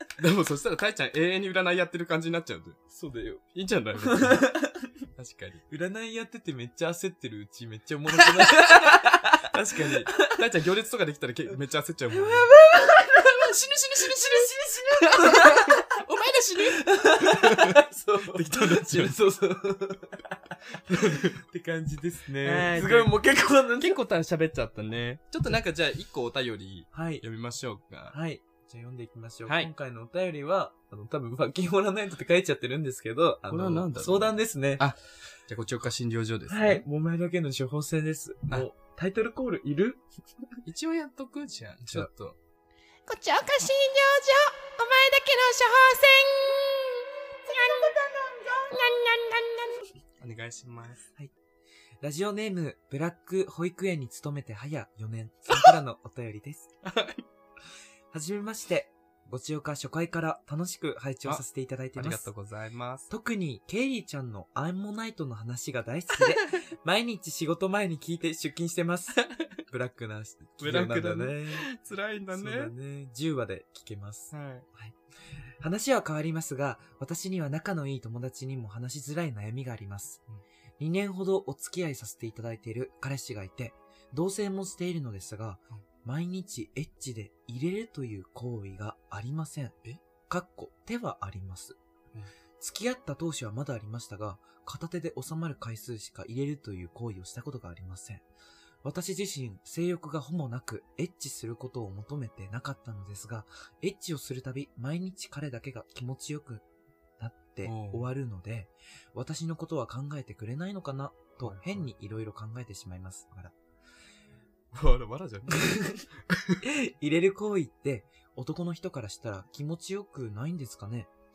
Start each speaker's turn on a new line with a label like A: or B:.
A: でもそしたらタイちゃん永遠に占いやってる感じになっちゃうんで。
B: そうだよ。
A: いいんじゃない別 に確かに。
B: 占いやっててめっちゃ焦ってるうちめっちゃおもろくない
A: 確かに。大ちゃん行列とかできたらけめっちゃ焦っちゃうもん、ね。死ぬ死ぬ死ぬ死ぬ死ぬ死ぬお前ら死ぬ
B: そう。
A: できたんだ自分
B: そうそう。って感じです
A: は
B: ね。
A: い
B: すごい、もう結構なんで
A: 結構た喋っちゃったね。ちょっとなんかじゃあ一個お便り
B: はい。
A: 読みましょうか。
B: はい。じゃあ読んでいきましょう。
A: はい
B: 今回のお便りは、あの、多分、罰金もらわないとって書いちゃってるんですけど、あの
A: これは何だろう
B: 相談ですね。
A: あじゃあご聴覚診療所です、ね。
B: はい。。もめだけの処方箋です。
A: あ
B: もう、タイトルコールいる
A: 一応やっとくじゃん。ちょっと。
C: こっちおかしい養生お前だけの処方箋
A: お願いします。
B: ラジオネーム、ブラック保育園に勤めて早4年さんからのお便 りです。はじめまして。ごちよか初回から楽しく拝聴させていただいて
A: あ
B: い
A: り
B: ま
A: が
B: す
A: とう。ございます。
B: 特にケイリーちゃんのアンモナイトの話が大 好きで、毎日仕事前に聞いて出勤してます。ブラックな
A: ブラックだね
B: 企業なん
A: 辛いん
B: そうだね。10話で聞けます。
A: はい。
B: 話は変わりますが、私には仲のいい友達にも話しづらい悩みがあります。2年ほどお付き合いさせていただいている彼氏がいて、同棲もしているのですが、
A: うん
B: 毎日エッチで入れるという行為がありません。
A: え
B: かっこ、手はあります。
A: うん
B: 付き合った当初はまだありましたが、片手で収まる回数しか入れるという行為をしたことがありません。私自身、性欲がほもなく、エッチすることを求めてなかったのですが、エッチをするたび、毎日彼だけが気持ちよくなって
A: おう
B: 終わるので、私のことは考えてくれないのかな、
A: は
B: と
A: いはい
B: 変にいろいろ考えてしまいます。笑
A: わらわらじゃん。
B: 入れる行為って男の人からしたら気持ちよくないんですかね